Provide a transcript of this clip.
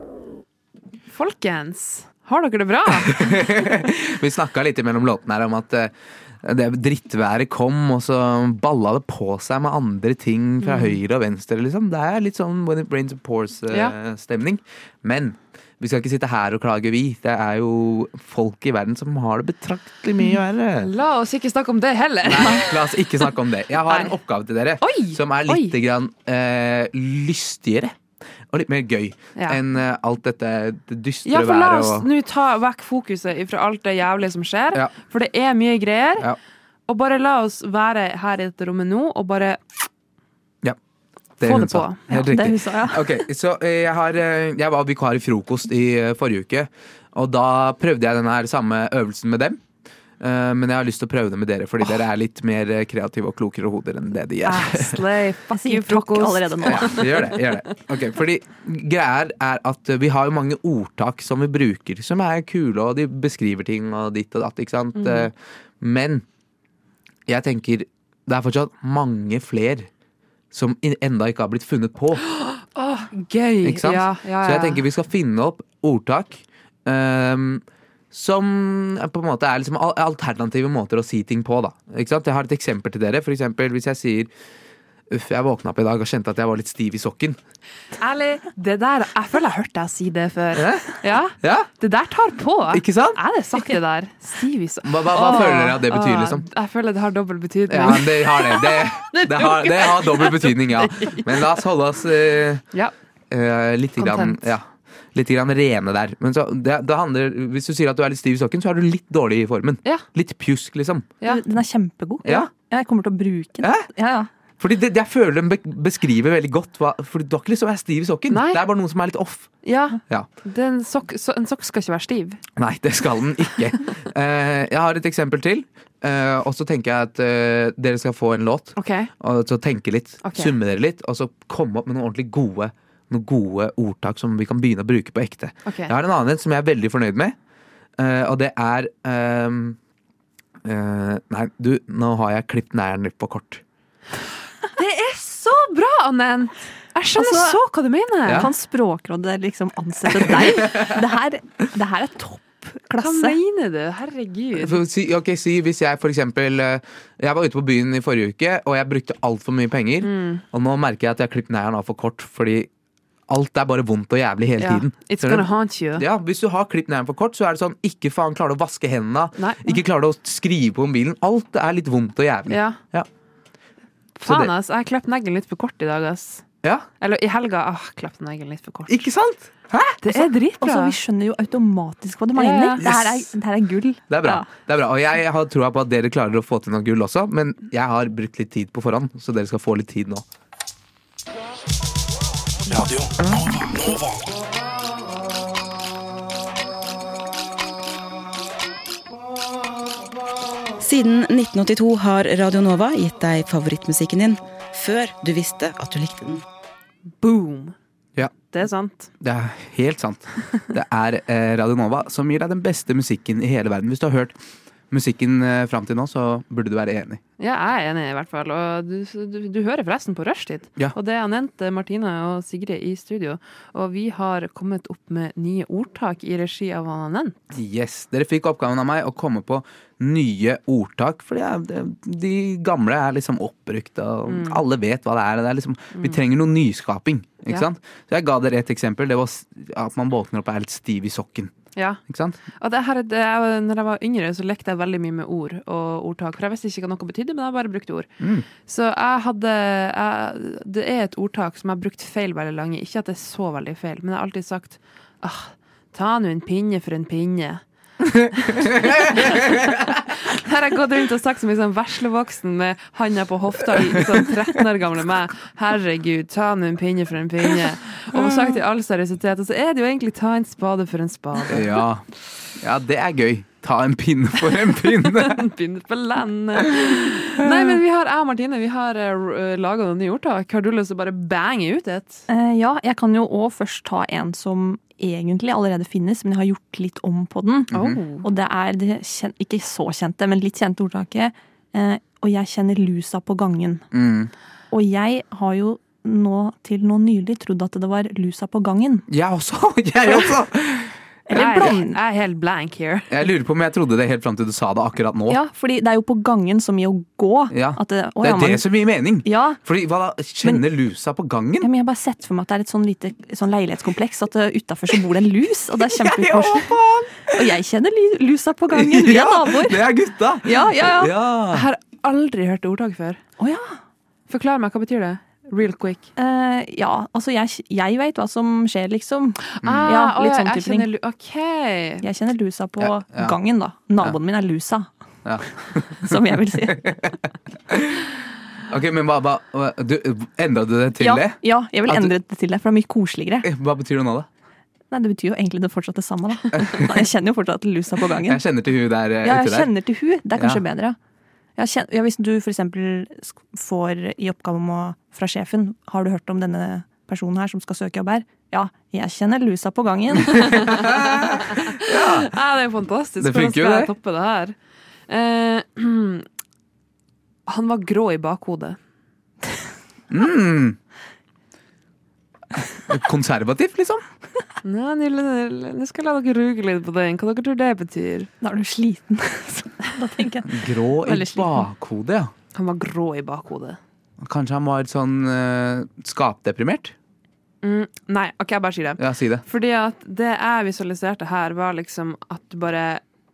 Folkens, har dere det bra? Vi snakka litt mellom låtene her om at eh, det drittværet kom, og så balla det på seg med andre ting Mm. fra høyre og venstre. Liksom. Det er litt sånn When it rains it Ja. pours-stemning. Men vi skal ikke sitte her og klage, vi. Det er jo folk i verden som har det betraktelig Mm. mye verre. La oss ikke snakke om det heller. Nei, la oss ikke snakke om det. Jeg har en Nei. oppgave til dere Oi, som er oi. litt grann, eh, lystigere. Og litt mer gøy Ja. enn eh, alt dette det dystre Ja, for la været. oss Og... nå ta vekk fokuset fra alt det jævlige som skjer, Ja. for det er mye greier. Ja. Og bare la oss være her i dette rommet nå, og bare Det Få hun det sa. på. Helt det riktig. hun sa, ja. Ok, så eh, jeg, har, eh, jeg var vikar i frokost i eh, forrige uke, og da prøvde jeg denne her samme øvelsen med dem. Eh, Men jeg har lyst til å prøve det med dere, fordi dere er litt mer eh, kreative og klokere hoder enn det de er. Slay, Jeg fuck you, sier takk frokost. allerede nå. Ja, det gjør det. Gjør det. Ok, fordi greier er at eh, vi har jo mange ordtak som vi bruker, som er kule, og de beskriver ting og ditt og datt, ikke sant? Eh, Men jeg tenker det er fortsatt mange flere som in- enda ikke har blitt funnet på. Gøy. Ikke sant? Ja, ja, Så jeg ja. tenker vi skal finne opp ordtak ehm, som på en måte er liksom al- alternative måter å si ting på. Da. Ikke sant? Jeg har et eksempel til dere. For eksempel, hvis jeg sier Uff, jeg våkna opp i dag og kjente at jeg var litt stiv i sokken. Ærlig, det der Jeg føler jeg har hørt deg si det før. Ja? Ja, Ja, det der tar på. ikke sant? Er det sagt, det der? Stivis. Hva, hva, hva føler dere at det betyr, liksom? Jeg føler det har dobbel Ja, betydning. det har det. Det, det, har, det har dobbel betydning, ja. Men la oss holde oss eh, Ja. eh, litt, grann, Content. ja, litt grann rene der. Men så, det, det handler, hvis du sier at du er litt stiv i sokken, så er du litt dårlig i formen. Ja. Litt pjusk, liksom. Ja. Den er kjempegod. Ja. Jeg kommer til å bruke den. Hæ? Ja, ja. Fordi det, jeg føler den be- beskriver veldig godt hva, Fordi du har ikke lyst til å være stiv i sokken. Nei. Det er bare noen som er litt off. ja. Ja. det er en sokk- så- en sokk skal ikke være stiv. Nei, det skal den ikke. Eh, jeg har et eksempel til. eh, og så tenker jeg at eh, dere skal få en låt. OK. Og så tenke litt, Ok. summe dere litt, og så komme opp med noen ordentlig gode noen gode ordtak som vi kan begynne å bruke på ekte. ok. Jeg har en annen en som jeg er veldig fornøyd med, eh, og det er ehm, eh, Nei, du, nå har jeg klippet neglen litt på kort. Det er så bra, Annen! Jeg skjønner Altså- så hva du mener. Ja. Kan Språkrådet liksom ansette deg? Det her, det her er topp Hva klasse. mener du? Herregud. For Si, ok, si hvis jeg for eksempel eh, Jeg var ute på byen i forrige uke, og jeg brukte altfor mye penger. Mm. Og nå merker jeg at jeg har klippet neglen av for kort, fordi alt er bare vondt og jævlig hele Ja. tiden. It's Skjønner du? gonna haunt you. Ja, Hvis du har klippet neglen for kort, så er det sånn ikke faen klarer du å vaske hendene. Nei. Ikke klarer du å skrive på mobilen. Alt er litt vondt og jævlig. Ja. Ja. Så Faen, det- ass. Jeg har kløpt neglen litt for kort i dag, ass. Ja, Eller i helga. Åh, kløpt neglen litt for kort. Altså, Ikke altså- sant? Det er Og så dritbra. vi skjønner jo automatisk hva du Ja, mener. ja. Det, her er, det her er gull. Det er bra. Ja. det er bra Og jeg har troa på at dere klarer å få til noe gull også, men jeg har brukt litt tid på forhånd, så dere skal få litt tid nå. Siden 1982 har Radio Nova gitt deg favorittmusikken din før du visste at du likte den. Boom. Ja. Det er sant. Det er helt sant. Det er eh, Radio Nova som gir deg den beste musikken i hele verden. Hvis du har hørt musikken eh, fram til nå, så burde du være enig. Ja, jeg er enig, i hvert fall. Og du, du, du hører forresten på Rushtid. Ja. Og det er Anette, Martine og Sigrid i studio. Og vi har kommet opp med nye ordtak i regi av Anette. Yes, Dere fikk oppgaven av meg å komme på nye ordtak. For de gamle er liksom oppbrukt, og alle vet hva det er. Det er liksom, vi trenger noe nyskaping. Ikke Ja. sant? Så jeg ga dere et eksempel. Det var s- at man våkner opp og er litt stiv i sokken. Ja. Ikke sant? Og det her, det er, jo- når jeg var yngre, så lekte jeg veldig mye med ord og ordtak. For jeg visste ikke hva noe betydde, men jeg bare brukte ord. Så jeg hadde jeg, Det er et ordtak som jeg har brukt feil veldig lenge. Ikke at det er så veldig feil, men jeg har alltid sagt ah, Ta nå en pinne for en pinne. Her har jeg gått rundt og sagt som en sånn veslevoksen med handa på hofta i sånn 13 år gamle meg. Herregud, ta nå en pinne for en pinne. Og sagt i all seriøsitet. Og så er det jo egentlig ta en spade for en spade. Ja. ja, det er gøy. Ta en pinne for en pinne! Begynner på landet. Nei, men vi har, jeg og Martine vi har eh, laga noen nye ordtak. Har du lyst til å bare bange ut et? Eh, ja, jeg kan jo òg først ta en som egentlig allerede finnes, men jeg har gjort litt om på den. Oh. Og det er det kjen ikke så kjente, men litt kjente ordtaket eh, Og jeg kjenner lusa på gangen. Mm. Og jeg har jo nå til nå nylig trodd at det var lusa på gangen. Jeg også! Jeg også! Jeg Eller er- bland. Jeg er helt blank here. Jeg lurer på om jeg trodde det helt fram til du sa det akkurat nå. Ja, fordi det er jo på gangen som i å gå. Ja. At det, å, Det ja, er man, det som gir mening! ja, Fordi hva da? Kjenner lusa på gangen? Ja, men jeg har bare sett for meg at det er et sånn lite sånn leilighetskompleks, at uh, utafor så bor det en lus, og det er kjempekoselig. og jeg kjenner lu- lusa på gangen, vi er naboer. det er gutta! Ja, ja, ja. Jeg har aldri hørt det ordtaket før. Å ja. Forklar meg, hva betyr det? Real quick. Eh, ja, altså jeg, jeg veit hva som skjer, liksom. Ah, Ja, litt å, sånn jeg type ting. kjenner lu- OK. Jeg kjenner lusa på Ja, ja. gangen, da. Naboen min er lusa, Ja. som jeg vil si. Ok, men hva, hva, hva- du, Endra du det til Ja, det? ja, jeg vil At du- endre det til det, for det er mye koseligere. Eh, Hva betyr det nå, da? Nei, Det betyr jo egentlig det fortsatt det samme, da. Jeg kjenner jo fortsatt lusa på gangen. Jeg kjenner til hun der eh, Ja, ute jeg der. kjenner til hun. Det er kanskje Ja. bedre. Jeg kjen- ja, hvis du for eksempel sk- får i oppgave om å, fra sjefen Har du hørt om denne personen her som skal søke jobb her? Ja, jeg kjenner lusa på gangen. Ja, Ah, det er jo fantastisk. Det funker jo, Hvordan skal jeg det. toppe det her? Eh, han var grå i bakhodet. Mm. Konservativ, liksom? Nei, Nille, Nille, nå skal jeg la dere ruge litt på den. Hva dere tror det betyr? Da er du sliten. Så da tenker jeg Grå i Veldig sliten. bakhodet, ja. Han var grå i bakhodet. Kanskje han var sånn eh, skapdeprimert? Mm, nei, ok, jeg bare sier det. Ja, si det. Fordi at det jeg visualiserte her, var liksom at du bare